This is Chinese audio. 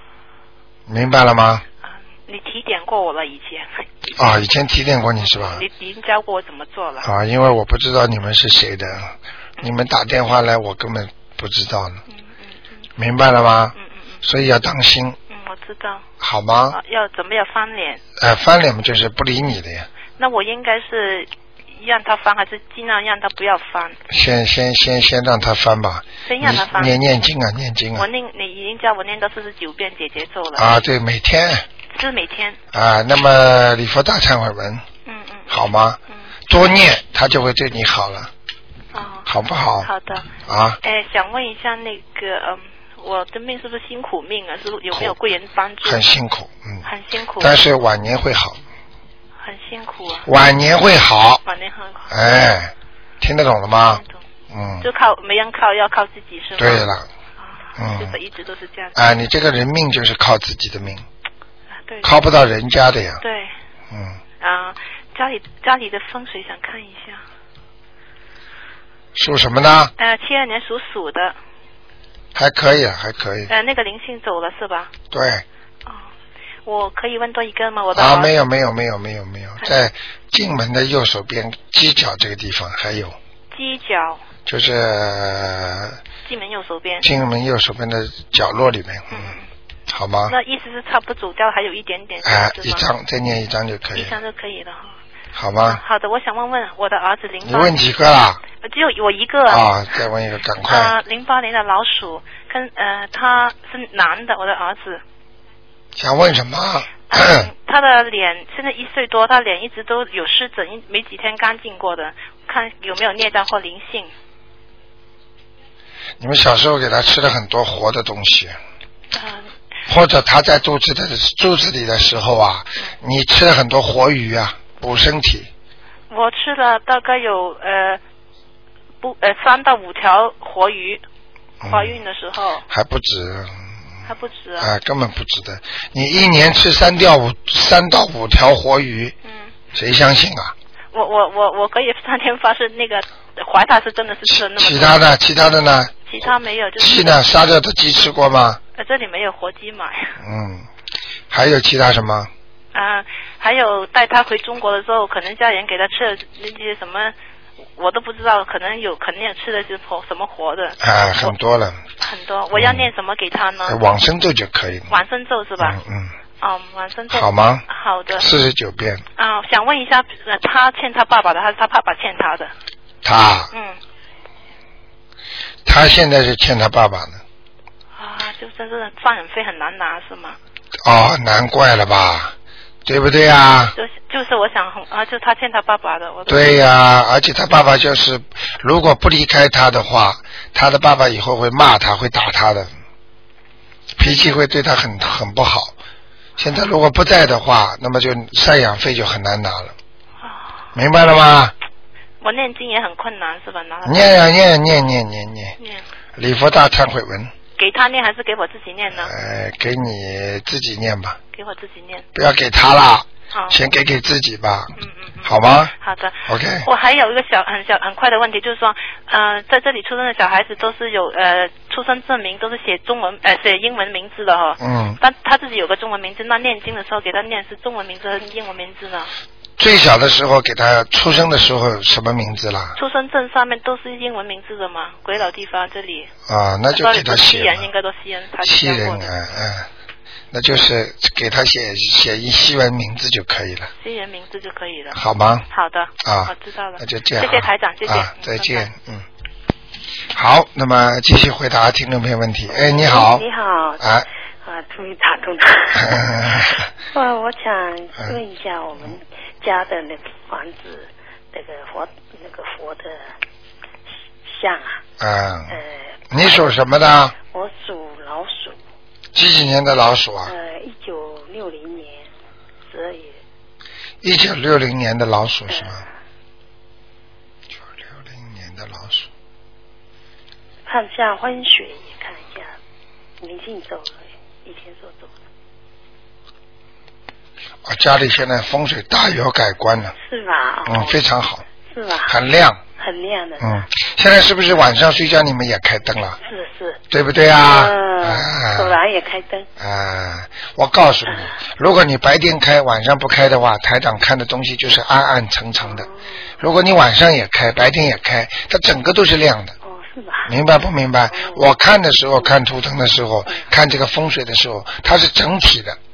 明白了吗？啊，你提点过我了，以前，啊、以前提点过你是吧？ 你已经教过我怎么做了。啊，因为我不知道你们是谁的，你们打电话来我根本不知道呢，嗯嗯嗯明白了吗？嗯嗯所以要当心，嗯嗯，我知道。好吗啊？，要怎么样翻脸？呃，翻脸嘛就是不理你的呀，那我应该是让他翻，还是尽量让他不要翻？先先先先让他翻吧，先你让他翻。念念经啊，念经我啊，念，你已经教我念到四十九遍姐姐咒了，啊，对，每天是每天。啊，那么礼佛大忏悔文嗯嗯。好吗？嗯。多念，他就会对你好了，哦。好不好？好的。啊，哎，想问一下那个，嗯，我的命是不是辛苦命啊？是不是有没有苦贵人帮助？啊很辛苦，嗯，很辛苦，啊但是晚年会好，很辛苦啊。晚年会好，晚年很好。哎，听得懂了吗那？种嗯，就靠没人靠，要靠自己是吗？对了，啊，嗯就是一直都是这样。啊，你这个人命就是靠自己的命，对。靠不到人家的呀，对嗯，啊，家里家里的风水想看一下。属什么呢？呃，七二年属鼠的，还可以，啊还可以，呃，那个灵性走了是吧？对。哦，我可以问多一个吗？我的啊，儿没有没有没有没有没有，还在进门的右手边犄角这个地方，还有犄角，就是呃进门右手边。进门右手边的角落里面，嗯，嗯，好吗？那意思是差不多走掉，还有一点点，哎，是一吗？张再念一张就可以一了，张就可以了哈。好啊吗？好的，我想问问我的儿子零你八问几个啦？只有我一个啊，再问一个，赶快，呃，零八年的老鼠，跟呃，他是男的，我的儿子，想问什么？嗯他的脸现在一岁多，他脸一直都有湿疹，一没几天干净过的，看有没有孽障或灵性。你们小时候给他吃了很多活的东西，嗯、或者他在肚子的肚子里的时候啊，你吃了很多活鱼啊，补身体。我吃了大概有呃不呃三到五条活鱼，嗯怀孕的时候、还不止，还不止啊。啊，根本不值得。你一年吃三到五三到五条活鱼，嗯，谁相信啊？我我我我可以三天发誓，那个怀他是真的是吃了那么其多，他的其他的呢？其他没有，就鸡是呢？杀掉的鸡吃过吗？呃这里没有活鸡买。嗯，还有其他什么？啊，还有带他回中国的时候，可能家人给他吃了那些什么，我都不知道，可能有肯定吃的是活什么活的啊，我很多了，很多。我要念什么给他呢？嗯呃往生咒就可以了。嗯往生咒是吧？嗯嗯，嗯，晚上再好吗好的。四十九遍，啊、想问一下，呃他欠他爸爸的，还是他爸爸欠他的？他嗯，他现在是欠他爸爸的，啊，就真是赡养费很难拿是吗？哦，难怪了吧，对不对啊？就是就是我想很啊，就他欠他爸爸的，我都对呀、而且他爸爸就是，如果不离开他的话，他的爸爸以后会骂他，会打他的，脾气会对他很很不好。现在如果不在的话，那么就赡养费就很难拿了，啊，明白了吗？我念经也很困难是吧？拿他念呀、念念念念念，念，礼佛大忏悔文，给他念还是给我自己念呢？哎，给你自己念吧，给我自己念。不要给他啦，好，先给给自己吧，嗯嗯嗯，好吗好的。 ？OK，我还有一个小很小很快的问题，就是说，呃，在这里出生的小孩子都是有呃出生证明都是写中文呃写英文名字的哈、哦，嗯。但他自己有个中文名字，那念经的时候给他念是中文名字还是英文名字呢？啊最小的时候给他出生的时候什么名字啦？出生证上面都是英文名字的嘛？鬼佬地方这里，啊，那就给他西写人应吧该都西人才西听人过啊，的，嗯，那就是给他写写一西文名字就可以了，西人名字就可以了。好吗？好的，啊我知道了那。就这样、啊。谢谢台长谢谢啊嗯，再拜见，嗯。好，那么继续回答听众朋友问嗯题。哎，你好，你好，啊，啊，终于打通了。 哇，我想问一下我们家的那个房子，那个佛那个佛的像啊，嗯，呃，你属什么嗯的？我属老鼠，几几年的老鼠嗯啊？呃，一九六零年十二月，一九六零年的老鼠是吗？呃，嗯一九六零年的老鼠，看一下婚学也看一下，灵性走了，以前说走了，我家里现在风水大有改观了，是吧？嗯，非常好，是吧？很亮。很亮的，嗯，现在是不是晚上睡觉你们也开灯了，是是。对不对啊？嗯，走啊廊也开灯，啊！我告诉你，如果你白天开，晚上不开的话，台长看的东西就是暗暗沉沉的。如果你晚上也开，白天也开，它整个都是亮的，哦，是吧？明白不明白？嗯我看的时候，看图腾的时候，看这个风水的时候，它是整体的，